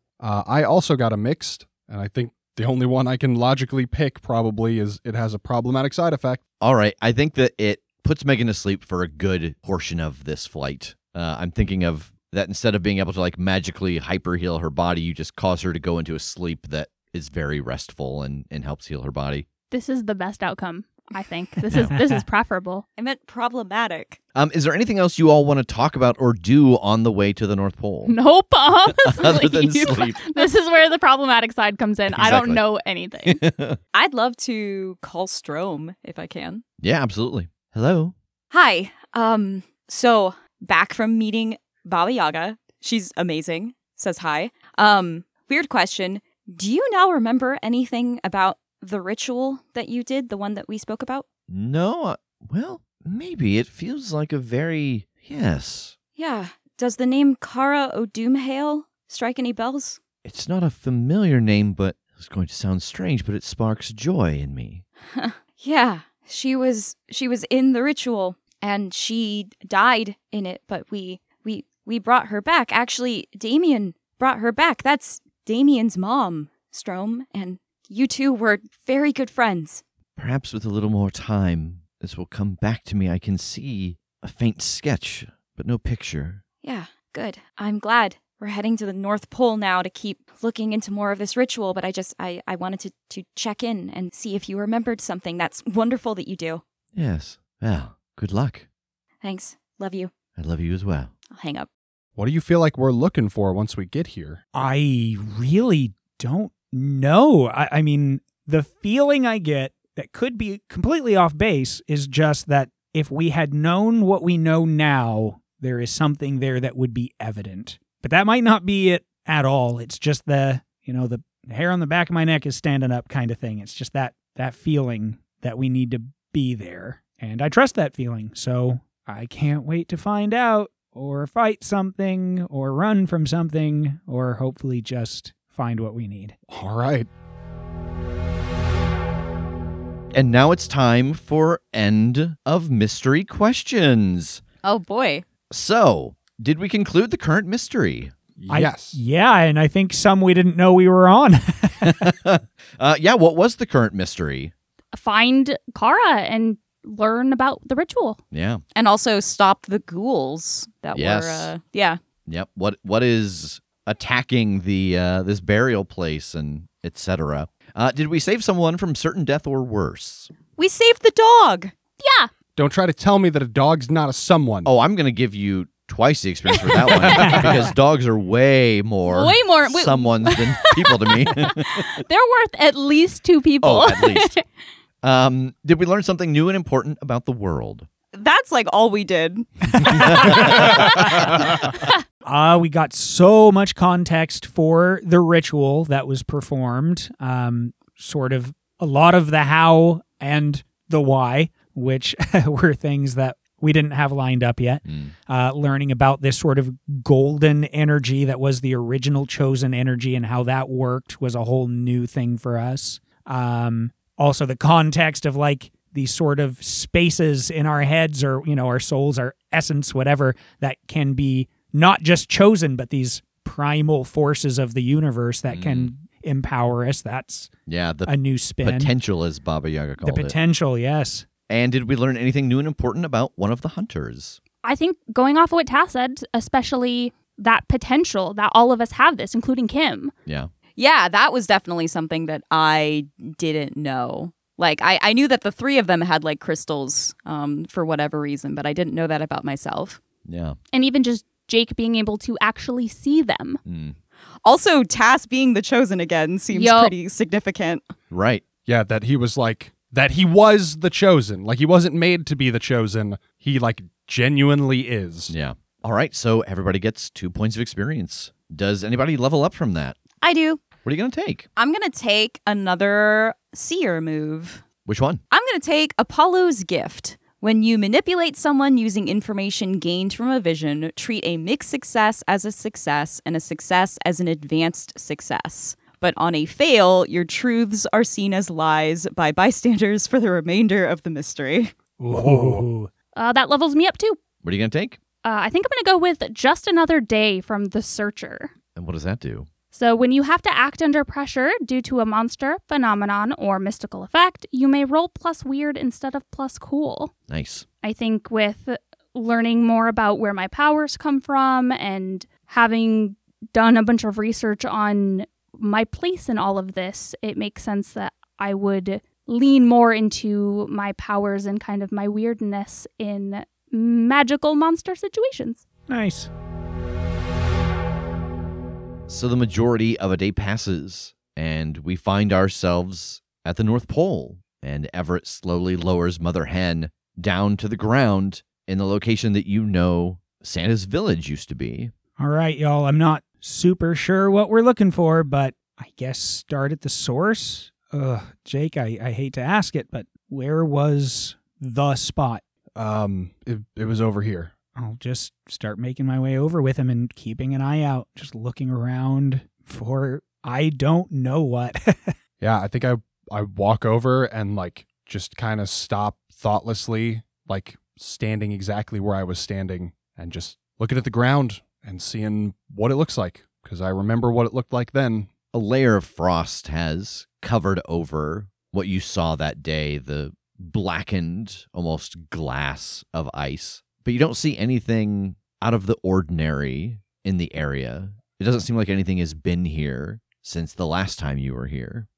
Uh, I also got a mixed, and I think the only one I can logically pick probably is it has a problematic side effect. All right. I think that it puts Megan to sleep for a good portion of this flight. Uh, I'm thinking of that instead of being able to like magically hyper heal her body, you just cause her to go into a sleep that is very restful and, and helps heal her body. This is the best outcome I think this is this is preferable. I meant problematic. Um, is there anything else you all want to talk about or do on the way to the North Pole? Nope. Other than sleep. sleep. This is where the problematic side comes in. I don't know anything. I'd love to call Strom if I can. yeah, absolutely. Hello. Hi. Um, so back from meeting Baba Yaga. She's amazing. Says hi. Um, weird question. Do you now remember anything about the ritual that you did, the one that we spoke about? No, uh, well, maybe it feels like a very yes. Yeah. Does the name Kara O'Doomhail strike any bells? It's not a familiar name, but it's going to sound strange, but it sparks joy in me. Yeah. She was she was in the ritual and she died in it, but we we we brought her back. Actually, Damien brought her back. That's Damien's mom, Strom, and you two were very good friends. Perhaps with a little more time, this will come back to me. I can see a faint sketch, but no picture. Yeah, good. I'm glad. We're heading to the North Pole now to keep looking into more of this ritual, but I just I, I wanted to, to check in and see if you remembered something. That's wonderful that you do. Yes. Well, good luck. Thanks. Love you. I love you as well. I'll hang up. What do you feel like we're looking for once we get here? I really don't know. I, I mean, the feeling I get that could be completely off base is just that if we had known what we know now, there is something there that would be evident. But that might not be it at all. It's just the, you know, the hair on the back of my neck is standing up kind of thing. It's just that that feeling that we need to be there. And I trust that feeling. So I can't wait to find out or fight something or run from something or hopefully just find what we need. All right. And now it's time for end of mystery questions. Oh boy. So, did we conclude the current mystery? I- Yes. yeah, and I think some we didn't know we were on. uh, yeah, what was the current mystery? Find Kara and learn about the ritual. Yeah. And also stop the ghouls that Yes. were uh yeah. Yep. What what is attacking the uh, this burial place and etc. Uh, did we save someone from certain death or worse? We saved the dog. Yeah. Don't try to tell me that a dog's not a someone. Oh, I'm going to give you twice the experience for that one because dogs are way more Way more- wait- someone's than people to me. They're worth at least two people. oh, at least. Um, did we learn something new and important about the world? That's like all we did. Uh, we got so much context for the ritual that was performed. Um, sort of a lot of the how and the why, which were things that we didn't have lined up yet. Mm. Uh, learning about this sort of golden energy that was the original chosen energy and how that worked was a whole new thing for us. Um, also, the context of like these sort of spaces in our heads or, you know, our souls, our essence, whatever, that can be not just chosen, but these primal forces of the universe that can empower us. That's Yeah, the a new spin. potential, as Baba Yaga called it. The potential, yes. And did we learn anything new and important about one of the hunters? I think going off of what Tass said, especially that potential that all of us have this, including Kim. Yeah. Yeah, that was definitely something that I didn't know. Like I, I knew that the three of them had like crystals um, for whatever reason, but I didn't know that about myself. Yeah. And even just Jake being able to actually see them. Mm. Also, Tass being the chosen again seems Yup. pretty significant. Right. Yeah, that he was like that he was the chosen. Like he wasn't made to be the chosen. He like genuinely is. Yeah. All right. So everybody gets two points of experience. Does anybody level up from that? I do. What are you going to take? I'm gonna take another seer move. Which one? I'm going to take Apollo's gift. When you manipulate someone using information gained from a vision, treat a mixed success as a success and a success as an advanced success. But on a fail, your truths are seen as lies by bystanders for the remainder of the mystery. Ooh. Uh, that levels me up too. What are you going to take? Uh, I think I'm going to go with Just Another Day from The Searcher. And what does that do? So, when you have to act under pressure due to a monster, phenomenon, or mystical effect, you may roll plus weird instead of plus cool. Nice. I think with learning more about where my powers come from and having done a bunch of research on my place in all of this, it makes sense that I would lean more into my powers and kind of my weirdness in magical monster situations. Nice. So the majority of a day passes, and we find ourselves at the North Pole. And Everett slowly lowers Mother Hen down to the ground in the location that you know Santa's village used to be. All right, y'all. I'm not super sure what we're looking for, but I guess start at the source. Ugh, Jake, I, I hate to ask it, but where was the spot? Um, it, it was over here. I'll just start making my way over with him and keeping an eye out, just looking around for I don't know what. Yeah, I think I I walk over and like just kind of stop thoughtlessly, like standing exactly where I was standing, and just looking at the ground and seeing what it looks like because I remember what it looked like then. A layer of frost has covered over what you saw that day, the blackened, almost glass of ice. But you don't see anything out of the ordinary in the area. It doesn't seem like anything has been here since the last time you were here.